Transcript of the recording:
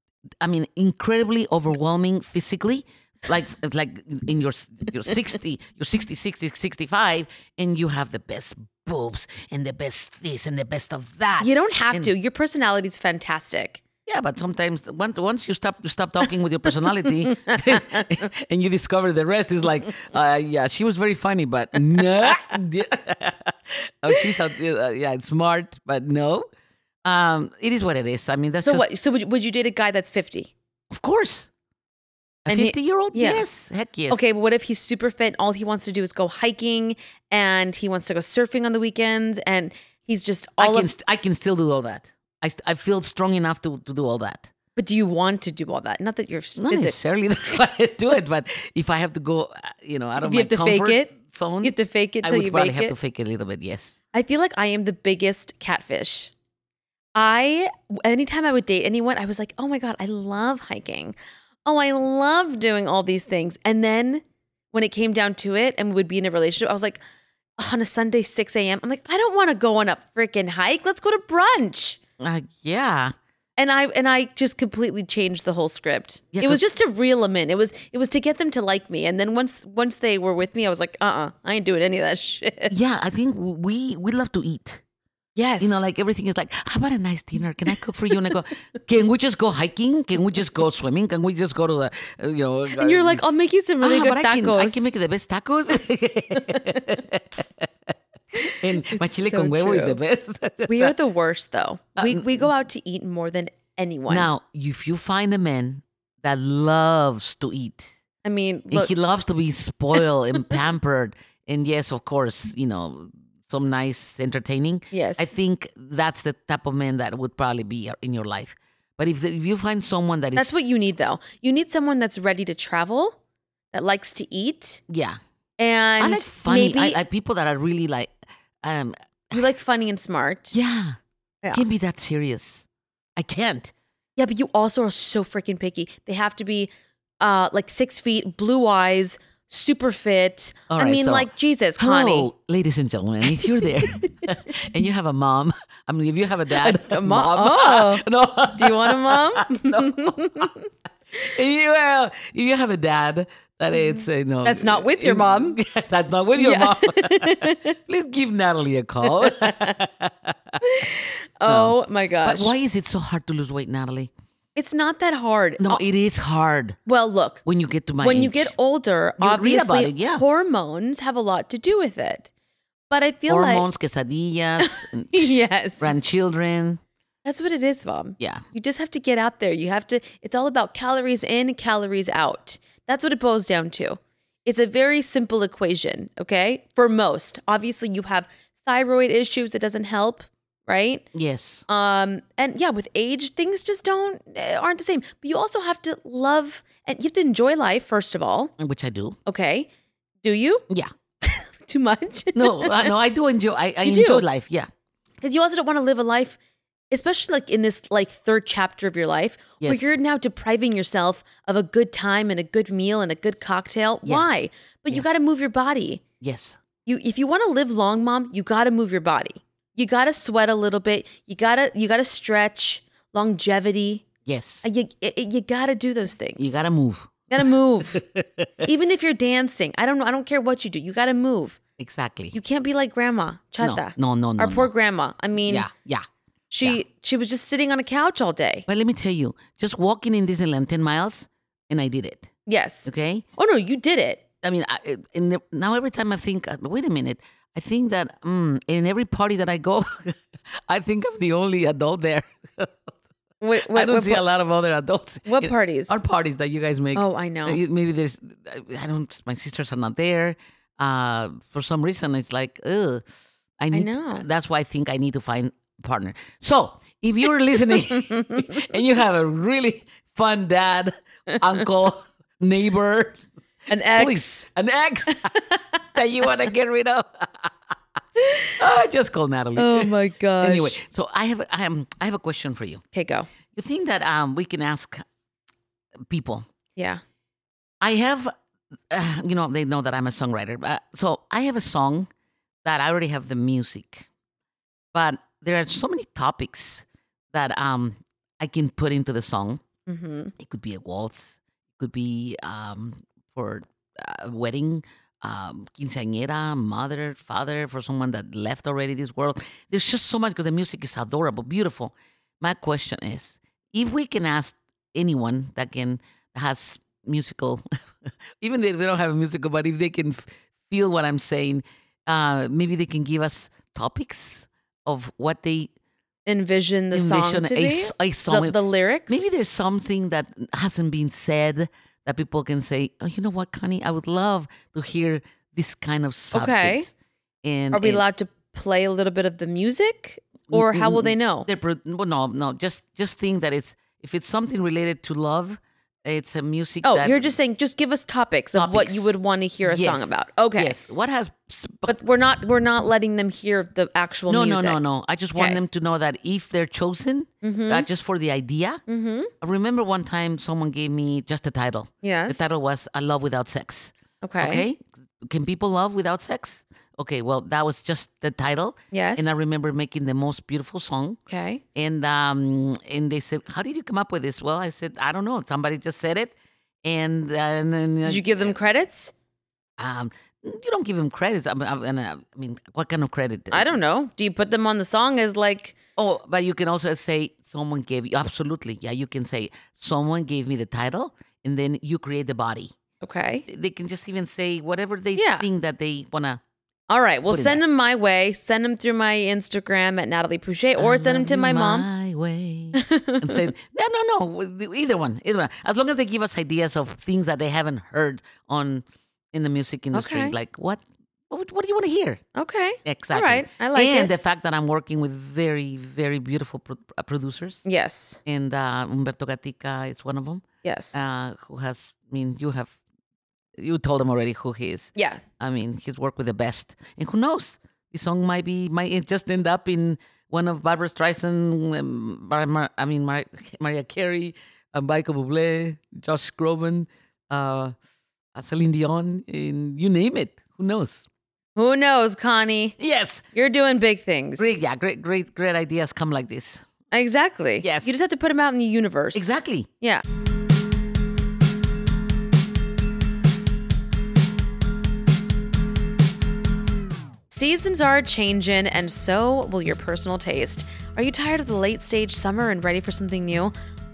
i mean incredibly overwhelming physically like like in your your 60 your 60 60 65 and you have the best boobs and the best this and the best of that You don't have And- to. Your personality's fantastic. yeah but sometimes once once you stop you stop talking with your personality and you discover the rest is like uh, yeah she was very funny but no oh she's out uh, yeah smart but no um it is what it is i mean that's So just, what? So would, would you date a guy that's 50? Of course. A And he- 50 year old? yeah. Yes. Heck yes. Okay, but what if he's super fit? and All he wants to do is go hiking and he wants to go surfing on the weekends and he's just I all can, of. st- I can still do all that. I, st- I feel strong enough to, to do all that. But do you want to do all that? Not that you're. Not is it? necessarily that I do it, but if I have to go, uh, you know, out If of you my have to fake comfort it, zone, You have to fake it I till would you probably make have it. to fake it a little bit. Yes. I feel like I am the biggest catfish. I anytime I would date anyone, I was like, "Oh my god, I love hiking. Oh, I love doing all these things." And then when it came down to it, and we would be in a relationship, I was like, "On a Sunday, six a.m., I'm like, I don't want to go on a freaking hike. Let's go to brunch." Uh, yeah. And I and I just completely changed the whole script. Yeah, it was 'cause- just to reel them in. It was it was to get them to like me. And then once once they were with me, I was like, "Uh, uh I ain't doing any of that shit." Yeah. I think we, we love to eat. Yes, You know, like everything is like, how about a nice dinner? Can I cook for you? And I go, can we just go hiking? Can we just go swimming? Can we just go to the, uh, you know, And you're like, I'll make you some really Ah, good but tacos. I can, I can make the best tacos. and my chile so con huevo is the Um, true. best. we are the worst though. we we go out to eat more than anyone. now, if you find a man that loves to eat, I mean, and look, he loves to be spoiled and pampered, and yes, of course, you know, some nice entertaining, yes, I think that's the type of man that would probably be in your life. But if, the, if you find someone that is, that's what you need though. You need someone that's ready to travel, that likes to eat, yeah, and I like funny, maybe I, I, people that are really like, um, you like funny and smart. yeah, Yeah. can't be that serious. I can't. Yeah, but you also are so freaking picky. They have to be, uh, like six feet, blue eyes, super fit. All I right, mean, so- like Jesus, Connie. Hello, ladies and gentlemen. If you're there and you have a mom, I mean, if you have a dad, A mo- oh. no, Do you want a mom? you, well, if you have a dad that it's uh, no, Mm-hmm. That's not with your mom. that's not with your Yeah. mom. Please give Natalie a call. oh my but gosh! why is it so hard to lose weight, Natalie? It's not that hard. No, Uh, it is hard well, look, when you get to my when you age. get older, You read obviously about it, yeah. hormones have a lot to do with it. But I feel hormones, quesadillas, and like yes, grandchildren. that's what it is, mom. Yeah. You just have to get out there. You have to. It's all about calories in, calories out. That's what it boils down to. It's a very simple equation, okay? For most, obviously, you have thyroid issues, it doesn't help, right? Yes. Um, and yeah, with age, things just don't eh, aren't the same. But you also have to love and you have to enjoy life first of all. Which I do. Okay, do you Yeah. too much? No, uh, no, I do enjoy. I, I You do. enjoy life. Yeah. because you also don't want to live a life, especially like in this like third chapter of your life, where Yes. you're now depriving yourself of a good time and a good meal and a good cocktail. Yeah. Why? But you Yeah. got to move your body. Yes. you if you want to live long mom you got to move your body you got to sweat a little bit you got to you got to stretch longevity Yes. Uh, you, i- i- you got to do those things you gotta move. You gotta move even if you're dancing i don't know i don't care what you do you got to move Exactly. you can't be like grandma chata no, no, no, our poor no. grandma i mean yeah. Yeah. she she was just sitting on a couch all day But let me tell you, just walking in Disneyland 10 miles, and I did it. yes Okay. oh no you did it I mean, I, it- in the, now every time I think, uh, wait a minute, I think that mm, in every party that I go, I think I'm the only adult there. what, I don't see a lot of other adults. what in parties? Our parties that you guys make. Oh, I know. Uh, you- Maybe there's, I I don't, my sisters are not there. Uh, for some reason, it's like, ugh. I, need, know. That's why I think I need to find a partner. So if you're listening and you have a really fun dad, uncle, neighbor, an ex please, an ex that you want to get rid of. oh, just call Natalie. oh my gosh anyway, so I have I am I have a question for you. okay go You think that um we can ask people? yeah I have, uh, you know, they know that I'm a songwriter, uh, so I have a song that I already have the music, but there are so many topics that um I can put into the song. mm-hmm. It could be a waltz. It could be um, for a wedding, um, quinceañera, mother, father, for someone that left already this world. There's just so much because the music is adorable, beautiful. My question is, if we can ask anyone that can that has musical, even if they don't have a musical, but if they can f- feel what I'm saying, uh, maybe they can give us topics of what they envision the song envision to a, be? s- a song. the, the lyrics. Maybe there's something that hasn't been said that people can say, "Oh, you know what, Connie? I would love to hear this kind of Okay. subjects." And are we and allowed to play a little bit of the music, or how will they know? they're pro- well, no, no. Just just think that it's if it's something related to love, it's a music. Oh, that- you're just saying just give us topics, of what you Topics. would want to hear a song Yes. about. Okay, Yes. What has? but we're not we're not letting them hear the actual no, music. no, no, no. I just want Okay. them to know that if they're chosen, uh, just for the idea. Mm-hmm. I remember one time someone gave me just the title. The Yes. title was "A Love Without Sex." Okay. Okay. Can people love without sex? Okay, well, that was just the title. Yes. And I remember making the most beautiful song. okay. And um, and they said, How did you come up with this? Well, I said, I don't know. Somebody just said it. And, uh, and then. Did you give them credits? Um, you don't give him credits. I mean, I, and, uh, I mean, what kind of credit? I don't know. Do you put them on the song as like? Oh, but you can also say, Someone gave you. Absolutely. Yeah, you can say, Someone gave me the title. And then you create the body. Okay. They can just even say whatever they Yeah. think that they want to. All right. Well, Put in send that. them my way. Send them through my Instagram at Natalie Pouchet, or I send them love to you my mom. My way. and say, no, no, no, with- either one, either one. As long as they give us ideas of things that they haven't heard on in the music industry, Okay. like what, what, would- what do you want to hear? Okay. Exactly. right. I like and it. the fact that I'm working with very, very beautiful pro- uh, producers, Mm. Yes. and uh, Humberto Gatica is one of them, Yes. uh, who has. I mean, you have, you told him already who he is. yeah. I mean, he's worked with the best, and who knows? This song might be might it just end up in one of Barbara Streisand, um, Mar- Mar- I mean Mar- Mariah Carey, uh, Michael Bublé, Josh Groban, uh, uh, Celine Dion, and you name it. Who knows? Who knows, Connie? Yes, You're doing big things. great, yeah, great, great, great ideas come like this. Exactly. Yes. You just have to put them out in the universe. Exactly. Yeah. Seasons are changing, and so will your personal taste. Are you tired of the late stage summer and ready for something new?